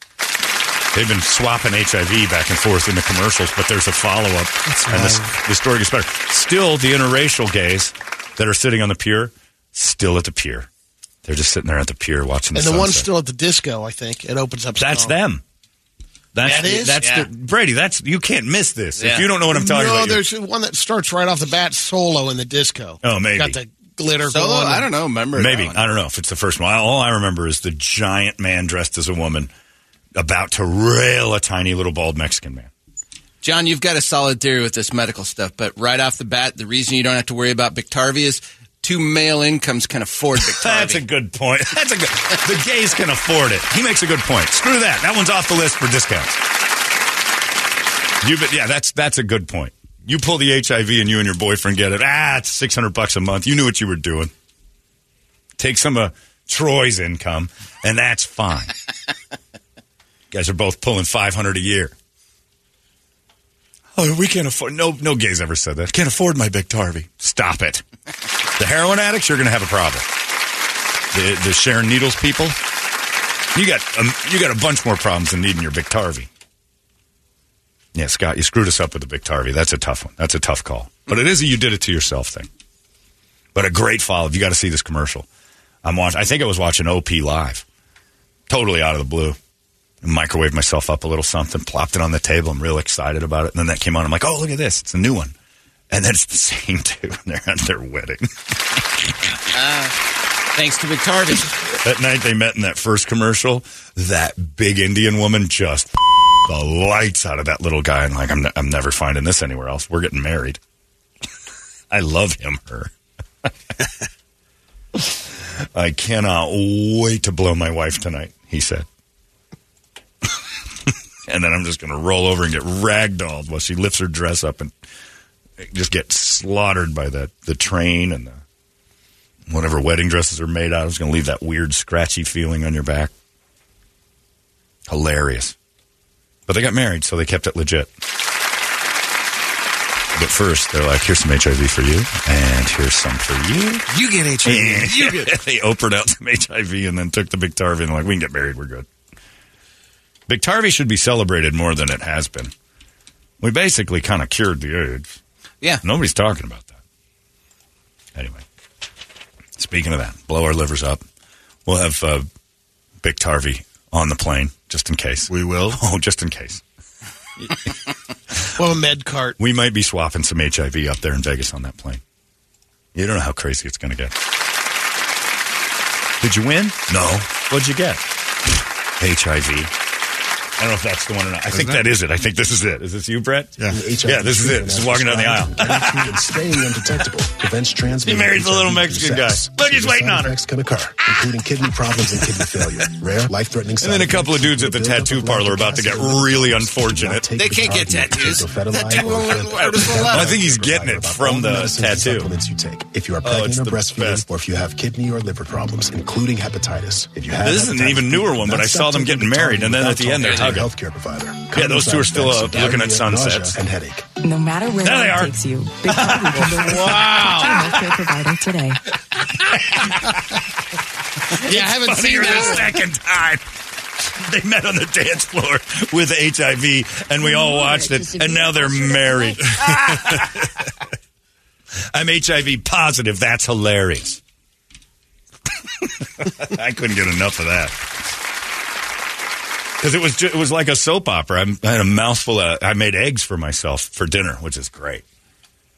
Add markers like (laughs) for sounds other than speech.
They've been swapping HIV back and forth in the commercials, but there's a follow up, and this, the story gets better. Still, the interracial gays that are sitting on the pier, still at the pier. They're just sitting there at the pier watching the and the one's sunset. still at the disco. I think it opens up. That's strong. them. That's That the, is? that's Yeah. the Brady. That's you can't miss this. Yeah. If you don't know what I'm talking no, about, you're- there's one that starts right off the bat solo in the disco. Oh, maybe. got the glitter Solo? going. I don't know. Remember? maybe that one. I don't know if it's the first one. All I remember is the giant man dressed as a woman about to rail a tiny little bald Mexican man. John, you've got a solid theory with this medical stuff, but right off the bat, the reason you don't have to worry about Biktarvy is two male incomes can afford Biktarvy. (laughs) That's a good point. (laughs) That's a good. The gays can afford it. He makes a good point. Screw that. That one's off the list for discounts. You, but yeah, that's that's a good point. You pull the HIV and you and your boyfriend get it. Ah, it's 600 bucks a month. You knew what you were doing. Take some of Troy's income, and that's fine. you guys are both pulling 500 a year. Oh, we can't afford. No, no gays ever said that. Can't afford my Biktarvy. Stop it. The heroin addicts, you're going to have a problem. The the Sharon Needles people, you got um, you got a bunch more problems than needing your Biktarvy. Yeah, Scott, you screwed us up with the Biktarvy. That's a tough one. That's a tough call. But it is a you did it to yourself thing. But a great follow. You got to see this commercial. I'm watching. I think I was watching OP live. Totally out of the blue. Microwaved myself up a little something, plopped it on the table. I'm real excited about it. And then that came on. I'm like, oh, look at this. It's a new one. And then it's the same (laughs) two. They're at their wedding. Uh, thanks to Biktarvy. that night they met in that first commercial, that big Indian woman just the lights out of that little guy. And like, I'm, I'm never finding this anywhere else. We're getting married. (laughs) I love him, her. (laughs) I cannot wait to blow my wife tonight, he said. (laughs) and then I'm just going to roll over and get ragdolled while she lifts her dress up and just get slaughtered by the, the train and the whatever wedding dresses are made out of. It's going to leave that weird scratchy feeling on your back. Hilarious. But they got married, so they kept it legit. But first, they're like, here's some HIV for you, and here's some for you. You get HIV. (laughs) You get they opened out some HIV and then took the Biktarvy and like, we can get married, we're good. Biktarvy should be celebrated more than it has been. We basically kind of cured the AIDS. Yeah. Nobody's talking about that. Anyway, speaking of that, blow our livers up. We'll have uh, Biktarvy on the plane just in case. We will. (laughs) Oh, just in case. Well, a med cart. We might be swapping some HIV up there in Vegas on that plane. You don't know how crazy it's going to get. Did you win? No. What'd you get? HIV. I don't know if that's the one or not. I think that is it. I think this is it. Is this you, Brett? Yeah. Yeah, this is it. This is walking down the aisle. (laughs) and staying undetectable prevents transmission. He married the little Mexican through sex. guy. Look, he's waiting on her. Next Effects can occur, including kidney problems and kidney failure. Rare, life-threatening. And then a couple of dudes at the tattoo parlor about to get really unfortunate. They can't get tattoos. Tattoo (laughs) Well, I think he's getting it from the tattoo. Supplements you take if you are Oh, pregnant it's or the breastfeeding, best. or if you have kidney or liver problems, including hepatitis. If you have This is an even newer one, but I saw them getting married, and then at the end they're talking to hugging. your Healthcare provider. Yeah, those two are still uh, looking at side sunsets. and headache. No matter where There they life are. takes you, (laughs) Biktarvy can Wow. to your healthcare provider today. (laughs) Yeah, I haven't seen Funnier the that. second time. They met on the dance floor with HIV, and we all watched it, and now they're married. (laughs) I'm HIV positive. That's hilarious. I couldn't get enough of that because it was ju- it was like a soap opera. I'm, I had a mouthful of. I made eggs for myself for dinner, which is great.